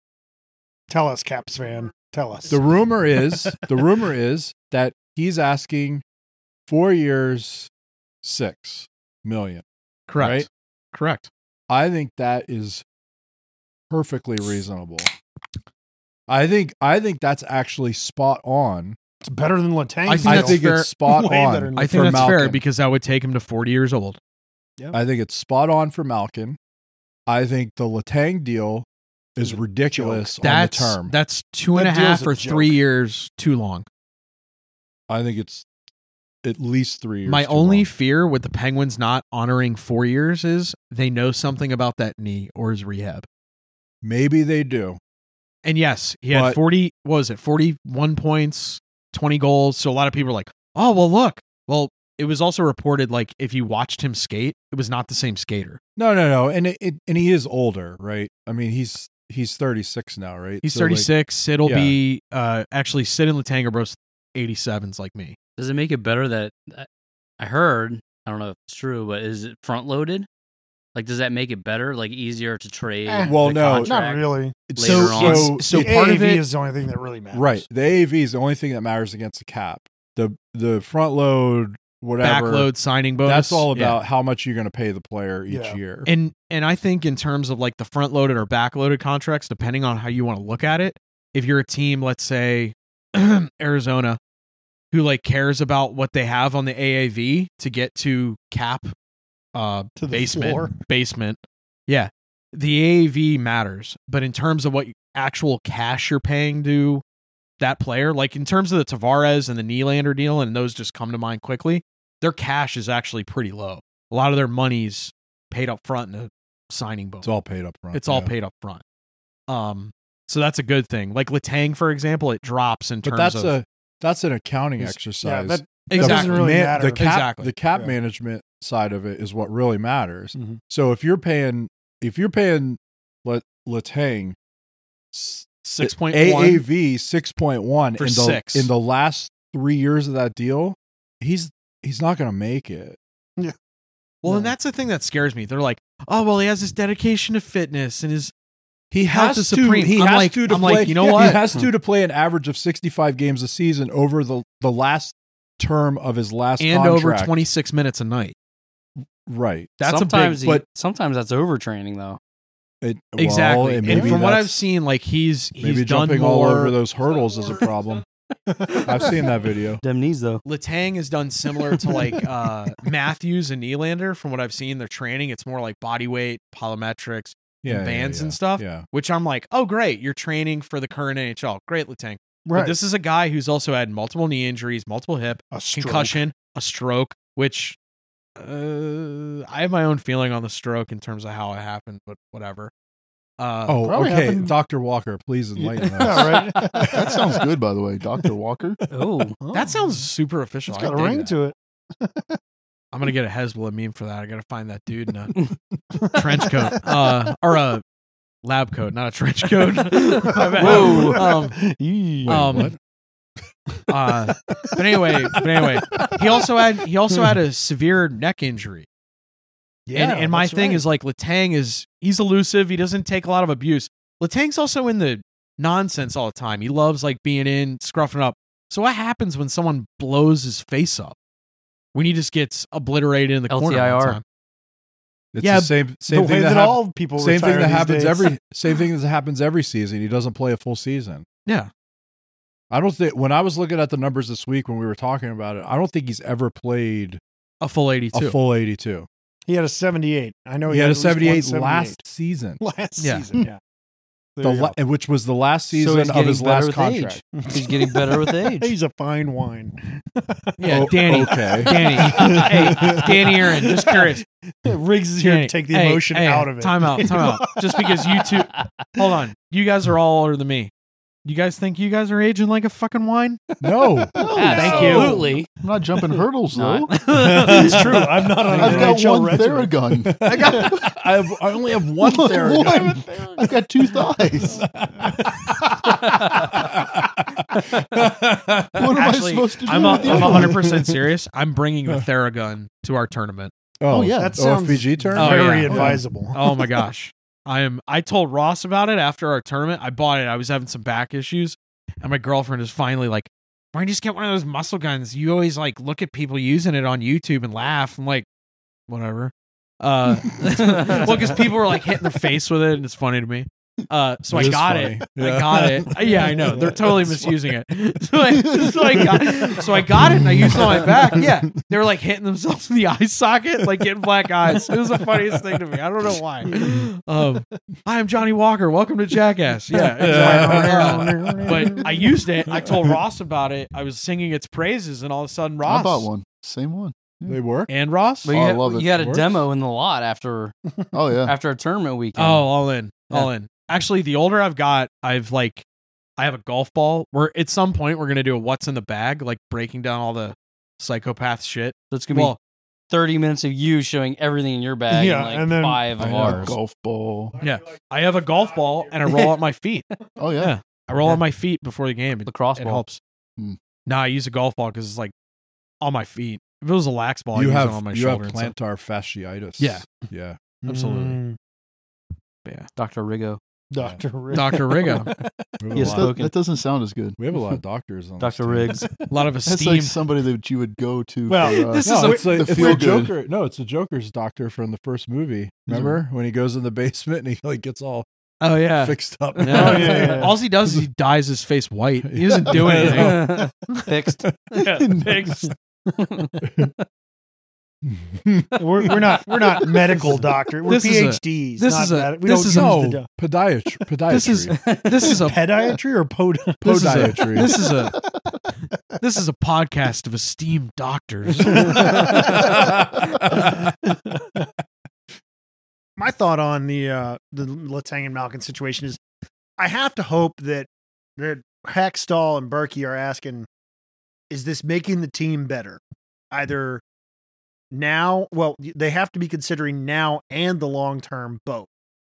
Tell us, Caps fan. Tell us. The rumor is the rumor is that he's asking four years, six million. Correct. Right? Correct. I think that is perfectly reasonable. I think I think that's actually spot on. it's better than Latang. I think I that's think fair. it's spot Way on. better than for I think that's fair Malkin. because that would take him to 40 years old. I think it's spot on for Malkin. I think the Latang deal is Is a ridiculous on That's the term. that's two and a That deal's half a or joke. three years too long. I think it's at least three years. My too only long. fear with the Penguins not honoring four years is they know something about that knee or his rehab. maybe they do. And yes, he had But- 40, what was it, 41 points, 20 goals. So a lot of people are like, oh, well, look. Well, it was also reported like if you watched him skate, it was not the same skater. No, no, no. And it, it, and he is older, right? I mean, he's he's thirty six now, right? He's So, like, 36. It'll yeah. be uh, actually Sid and Latang are both 87s like me. Does it make it better that I- I heard? I don't know if it's true, but is it front loaded? Like, does that make it better? Like, easier to trade? Eh, well, the no, Not contract? really. Later so on. it's- so the part AAV of it is the only thing that really matters. right. The AAV is the only thing that matters against the cap. The the front load, whatever. backload signing bonus. that's all Yeah. about how much you're going to pay the player each Yeah. year. And and I think in terms of like the front loaded or back loaded contracts, depending on how you want to look at it, if you're a team, let's say Arizona, who like cares about what they have on the AAV to get to cap uh To the basement floor. basement. Yeah. The AAV matters, but in terms of what actual cash you're paying to that player, like in terms of the Tavares and the Nylander deal, and those just come to mind quickly, their cash is actually pretty low. A lot of their money's paid up front in a signing bonus. it's all paid up front. It's all yeah. paid up front. Um, so that's a good thing. Like Latang, for example, it drops in But terms that's of a that's an accounting It's- Yeah, exercise. that, The exactly. doesn't really man- matter. The cap, Exactly. the cap Yeah. management side of it is what really matters. Mhm. So if you're paying, if you're paying Lat- Latang s- six point one. AAV six point one For in the six. in the last three years of that deal, he's he's not going to make it. Well, and that's the thing that scares me. They're like, oh well, he has this dedication to fitness and his He House has is supreme. to. He I'm has like- to, to I'm play. like, you know yeah, He what? Hmm. has to to play an average of sixty-five games a season over the the last term of his last and over contract. 26 minutes a night. Right. That's sometimes a big, he- but sometimes that's overtraining though. It, well, exactly. it- and maybe from what that's- I've seen, like he's maybe he's done jumping more. all over those hurdles is a problem. I've seen that video. Them knees though. Letang is done similar to like uh, Matthews and Nylander. From what I've seen, their training it's more like body weight, plyometrics, Yeah, yeah, bands yeah, and stuff. Yeah. Which I'm like, oh great, you're training for the current NHL. Great, Letang. But Right. this is a guy who's also had multiple knee injuries, multiple hip, a stroke. concussion, a stroke, which uh, I have my own feeling on the stroke in terms of how it happened, but whatever. Uh, Oh, probably okay, happened- Doctor Walker, please enlighten us. Yeah, right. That sounds good, by the way, Doctor Walker. Oh, that sounds super official. It's I got a dig ring that. to it. I'm gonna get a Hezbollah meme for that. I gotta find that dude in a trench coat uh, or a lab coat, not a trench coat. My bad. Whoa. Um, Wait, um, what? uh, but anyway, but anyway, he also had he also had a severe neck injury. and, and my that's thing right. is like Latang is he's elusive. He doesn't take a lot of abuse. Latang's also in the nonsense all the time. He loves like being in scruffing up. So what happens when someone blows his face up? When he just gets obliterated in the corner. all the LTIR. time? It's yeah, the same the same way thing that, hap- all people same thing retire that these happens days. every same thing that happens every season. He doesn't play a full season. Yeah. I don't think when I was looking at the numbers this week when we were talking about it, I don't think he's ever played A full eighty a two. full 82. He had a 78. I know he, he, had a at least one 78 last season. last Yeah. season. Yeah. The There you la- which was the last So he's season of getting his better last with contract. age. He's getting better with go. age. He's a fine wine. Yeah, Oh, Danny. Okay. Danny. hey, Danny Aaron, just curious. Riggs is here Danny, to take the hey, emotion hey, out of it. Time out, time out. Just because you two hold on. You guys are all older than me. You guys think you guys are aging like a fucking wine? No. Oh. Thank you. Absolutely. I'm not jumping hurdles though. Not. it's true. I'm not on I've an got NHL one regimen. Theragun. I got I, have, I only have one there. One. I've got two thighs. What am Actually, I supposed to do? I'm, a, with the I'm other one? 100% serious. I'm bringing the Theragun to our tournament. Oh, yeah. That sounds OFBG term. Oh, very yeah. advisable. Oh my gosh. I am I told Ross about it after our tournament. I bought it. I was having some back issues and my girlfriend is finally like, "Why don't you just get one of those muscle guns? You always like look at people using it on YouTube and laugh." I'm like, "Whatever." Uh well, cuz people were like hitting their face with it and it's funny to me. Uh so I got it. I got it. Yeah, I know. They're totally misusing it. So I, so I got so I got it and I used it on my back. Yeah. They were like hitting themselves in the eye socket, like getting black eyes. It was the funniest thing to me. I don't know why. Um Hi, I'm Johnny Walker. Welcome to Jackass. Yeah. it's like- but I used it. I told Ross about it. I was singing its praises and all of a sudden Ross I bought one. Same one. They work. and Ross. Oh, you, I had, love it. you had a Works. demo in the lot after Oh yeah. after a tournament weekend. Oh, all in, Yeah. all in. Actually, the older I've got, I've like, I have a golf ball. Where at some point we're gonna do a what's in the bag, like breaking down all the psychopath shit. so it's gonna Well, be thirty minutes of you showing everything in your bag, Yeah, and like and then- five I of know. ours. Golf ball. I have a golf ball and I roll at my feet. Oh yeah. Yeah. I roll on my feet before the game. It, Lacrosse it ball. helps. Hmm. Nah, I use a golf ball because it's like on my feet. If it was a lax ball, you I use have it on my you have shoulder. and stuff. plantar fasciitis. Yeah. Yeah. Mm. Absolutely, Dr. Rigo. Doctor Rick. Doctor Rigo. Mm. We have, Yes, a, That- lot, spoken. That doesn't sound as good. we have a lot of doctors on this Dr. team. Riggs. A lot of That's esteem. like somebody that you would go to. Well, for, uh, this No, is a- it's like the it's feel the good. Joker. No, it's the Joker's doctor from the first movie. Is it- Remember when he goes in the basement and he like gets all oh yeah. fixed up? Yeah. Oh, yeah, yeah. All he does is he dyes his face white. He doesn't do Yeah. anything. Fixed. We're, we're not we're not medical doctor. We're This is a- PhDs. this not is a- med- we this don't use is a- no the podiatry. oh, Podiatry. This is this is a pediatry or pod. this is a- podiatry. This is a this is a podcast of esteemed doctors. My thought on the uh the Letang and Malkin situation is, I have to hope that that Hackstall and Berkey are asking, is this making the team better? Either now, well, they have to be considering now and the long term both.